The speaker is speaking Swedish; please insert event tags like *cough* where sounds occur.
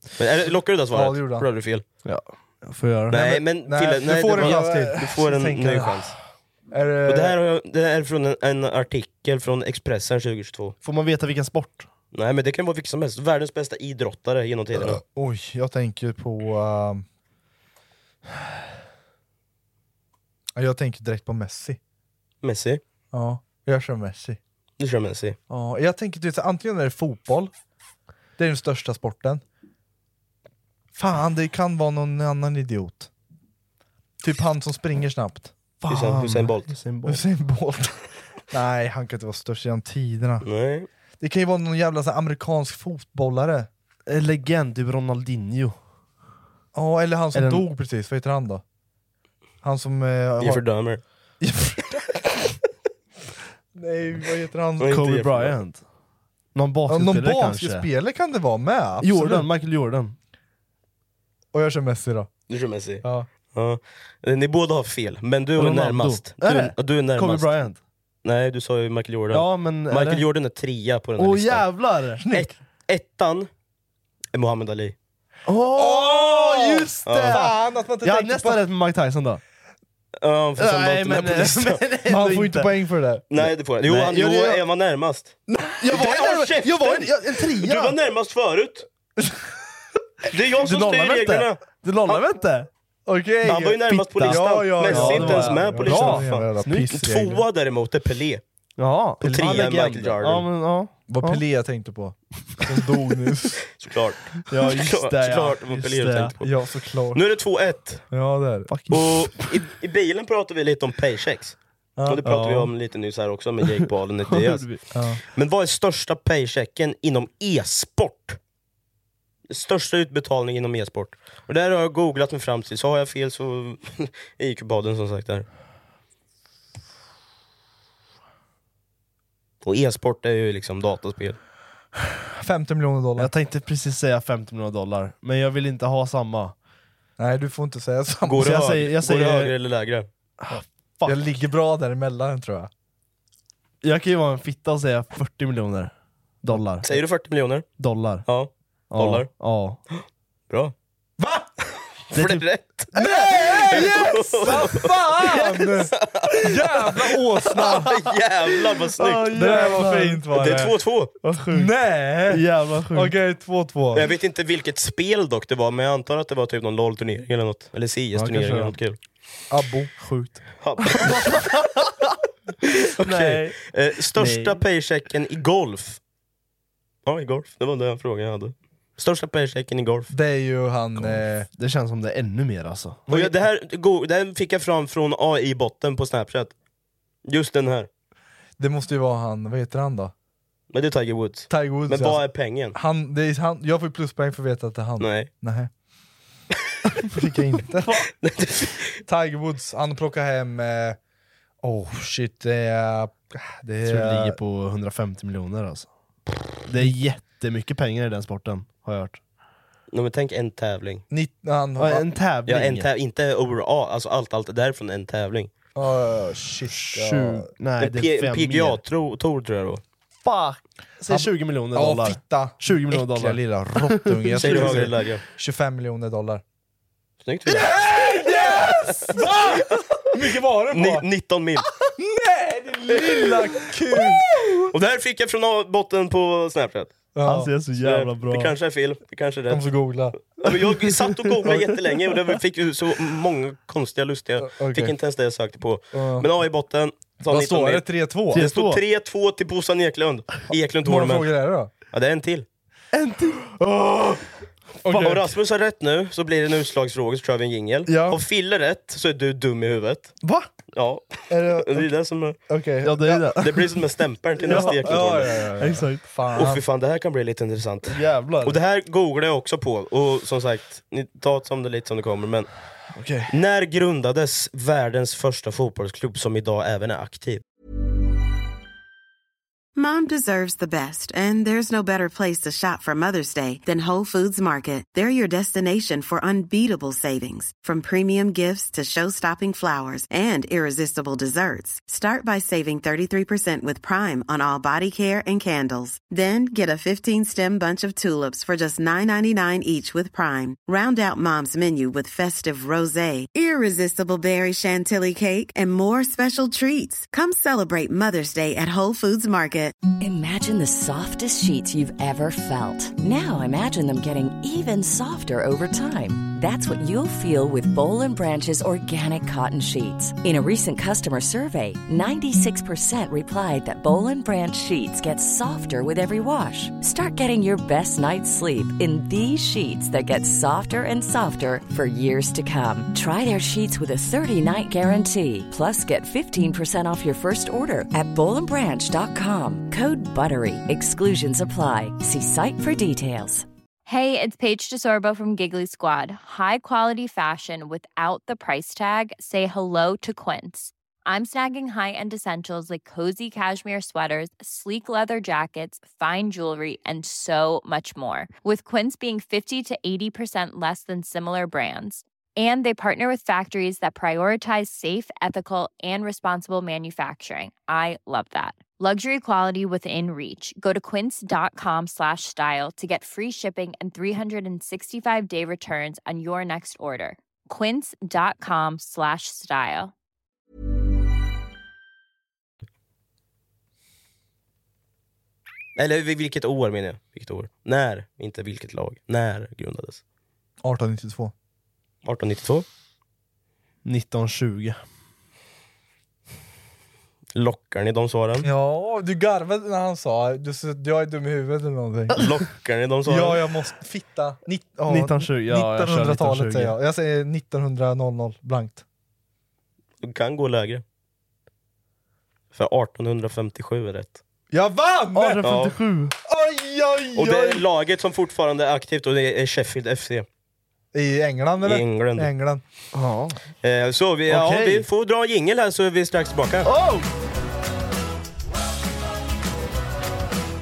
Men, eller, lockar du det svaret? Ja, det gjorde han. Då hade du fel. Ja. Jag får göra det. Nej, men nej, Fille, du nej, får det en var- chans till. Du får en Tänk ny jag. chans. Är det... Och det, här har jag, det här är från en, en artikel från Expressen 2022. Får man veta vilken sport? Nej men det kan vara vilken som helst. Världens bästa idrottare genom tiderna. Oj, jag tänker på... ehm, Jag tänker direkt på Messi. Messi. Ja, jag kör Messi. Du kör Messi. Ja, jag tänker typ, så här, antingen är det fotboll, det är den största sporten. Fan, det kan vara någon annan idiot. Typ han som springer snabbt. Hussein, Hussein Bolt. Ah, Usain Bolt. Usain Bolt. *laughs* Nej, han kan inte vara störst genom tiderna. Nej. Det kan ju vara någon jävla så här, amerikansk fotbollare. En legend, typ Ronaldinho. Ja, eller han som Eller en- dog precis, vad heter han då? Han som... Eh, har... Jeffrey Dahmer. *laughs* Nej, vad heter han? Nej, inte Kobe Jeffrey Bryant. Någon Ja, någon basketspelare kanske? basketspelare kan det vara med, absolut. Jordan, Michael Jordan. Och jag kör Messi då. Du kör Messi? Eh, Ja. Ni båda har fel, men du är Ronaldo. närmast. Är det? Du, du är närmast. Kobe Bryant? Nej, du sa ju Michael Jordan. Ja, men är Michael det- Jordan är trea på den här Åh listan. jävlar! Ett, ettan är Muhammad Ali. Åh just Ja. det! Fan att man inte jag hade tänkte nästan på- rätt med Mike Tyson då. Ja, fast han var Nej, inte med men- på listan. *laughs* men ändå Han får inte inte. poäng för det där. Nej, det får han. Jo, Nej. han, Jo, jo, det- jag var närmast. Jag Där har var, käften! jag var en, jag, en Du trea! var närmast förut. *laughs* Det är jag Du som styr nollar väl reglerna. inte? Du nollar väl inte? Okej, Han var ju närmast på fitta. listan. Messi det är inte var ens jag. med på Bra, listan. fan. Fan. Snyggt. Snyggt. Tvåa däremot är Pelé. Ja, Och trea är legend. Michael Jordan. Ja, men, ja. Vad ja. Pelé jag tänkte på. Som dog nyss. Såklart. *laughs* Ja, just det, ja. Såklart, det var Pelé du Just det. tänkte *laughs* på. Ja, såklart. Nu är det 2-1. Ja, det är det. Och i, i bilen pratar vi lite om paychecks. Ja. och det pratade vi Ja. om lite nyss här också med Jake Paul *laughs* och Nick Diaz. Ja. Men vad är största paychecken inom e-sport? Största utbetalning inom e-sport. Och där har jag googlat mig fram till, så har jag fel så *laughs* IQ-baden som sagt där. Och e-sport är ju liksom dataspel. 50 miljoner dollar. Jag tänkte precis säga 50 miljoner dollar, men jag vill inte ha samma. Nej, du får inte säga samma. Går Så det, jag hög, säger- jag Går det säger- högre eller lägre? Fuck. Jag ligger bra däremellan tror *laughs* jag. Jag kan ju vara en fitta och säga 40 miljoner dollar. Säger du 40 miljoner? Dollar. Ja. Ja, Dollar? Ja. Bra. *laughs* Det är Får det typ rätt? Nej! Yes! Vad fan! Jävla åsna! Jävlar vad snyggt! Ah, Det där var fint var det det. är 2-2. Vad sjukt. Nej! Jävla sjukt. Okej, Jag 2-2. vet inte vilket spel dock det var, men jag antar att det var typ någon LOL-turnering eller något. Eller CS-turnering kanske eller det. något kul. Abbo. Sjukt. Ja. *laughs* Nej. Eh, största paychecken i golf? Ja, i golf. Det var den frågan jag hade. Största paychecken i golf. Det är ju han... Eh, Det känns som det är ännu mer alltså. Och jag, det, här, go- det här fick jag fram från AI-botten på Snapchat. Just den här. det måste ju vara han, vad heter han då? Men det är Tiger Woods. Tiger Woods. Men ja. vad är pengen? han, det är han, jag får ju pluspoäng för att veta att det är han. Nej. *laughs* Nej. fick jag *laughs* inte. Tiger Woods, han plockar hem... Eh, oh shit, det är... Det Jag tror det är ligger på 150 miljoner alltså. Det är jättemycket pengar i den sporten, har jag hört. Nej, men tänk en tävling. 19, han, Ja, en tävling. Ja, en täv- inte overall, alltså allt, allt därifrån en tävling. oh, shit, ja. 20, nej, en det är P- fem PGA mer. tror tror jag då. Fuck! Säg 20 miljoner Ja, dollar. fitta. 20 miljoner Äckliga dollar. lilla råttunge. Jag Säger skulle du högre eller säga lägre? 25 miljoner dollar. *laughs* Snyggt William. Hur mycket var det Ni- 19 mil. *laughs* Nej, din lilla kuk! Och det här fick jag från A- botten på Snapchat. Han Ja, ser så jävla Det- bra Det kanske är fel, det kanske är de rätt. får googla. Ja, men Jag satt *laughs* och googlade jättelänge och det fick ju så många konstiga, lustiga... okej. Fick inte ens det jag sökte på. Ja. Men A i botten. sa Vad 19 står mil. det? 3-2? Det stod 3-2 till *laughs* Bosan Eklund. Eklund Hur många frågor Tournament. är det då? Ja, det är en till. Okej. Om Rasmus har rätt nu så blir det en utslagsfråga så kör vi en jingel. Ja. Om Fille rätt så är du dum i huvudet. Va? Ja, Är det... det är det som... är- Okej. Ja, det är det. Det blir som en stämpel till nästa Ja, Eklund ja, Tournament. ja, ja. Exakt. Och Fan. fy fan, det här kan bli lite intressant. Jävlar. Och det här googlar jag också på, och som sagt, ni tar det som det lite som det kommer. Men Okej. När grundades världens första fotbollsklubb som idag även är aktiv? Mom deserves the best, and there's no better place to shop for Mother's Day than Whole Foods Market. They're your destination for unbeatable savings, from premium gifts to show-stopping flowers and irresistible desserts. Start by saving 33% with Prime on all body care and candles. Then get a 15-stem bunch of tulips for just $9.99 each with Prime. Round out Mom's menu with festive rosé, irresistible berry chantilly cake, and more special treats. Come celebrate Mother's Day at Whole Foods Market. Imagine the softest sheets you've ever felt. Now imagine them getting even softer over time. That's what you'll feel with Bowl and Branch's organic cotton sheets. In a recent customer survey, 96% replied that Bowl and Branch sheets get softer with every wash. Start getting your best night's sleep in these sheets that get softer and softer for years to come. Try their sheets with a 30-night guarantee. Plus, get 15% off your first order at bowlandbranch.com. Code BUTTERY. Exclusions apply. See site for details. Hey, it's Paige DeSorbo from Giggly Squad. High quality fashion without the price tag. Say hello to Quince. I'm snagging high-end essentials like cozy cashmere sweaters, sleek leather jackets, fine jewelry, and so much more. With Quince being 50 to 80% less than similar brands and they partner with factories that prioritize safe ethical and responsible manufacturing i love that luxury quality within reach go to quince.com slash style to get free shipping and 365 day returns on your next order quince.com slash style Eller vil- vilket år menar jag? Vilket år? När? Inte vilket lag. När grundades? 1892. 1892? 1920. Lockar ni de svaren? Ja, du garvade när han sa du, s- jag är dum i huvudet eller någonting. Lockar ni de svaren? ja, jag måste... Fitta. Nitt, ja, 1920, ja, jag kör 1900-talet 1920. säger jag. Jag säger 1900 blankt. Du kan gå lägre. För 1857 är rätt. Jag vann! 1857. Oj, oj, Och oj! det är laget som fortfarande är aktivt och det är Sheffield FC. I England eller? I England. England. Ja. Eh, Så vi, ja, Okej. vi får dra en jingel här så är vi strax tillbaka. Oh!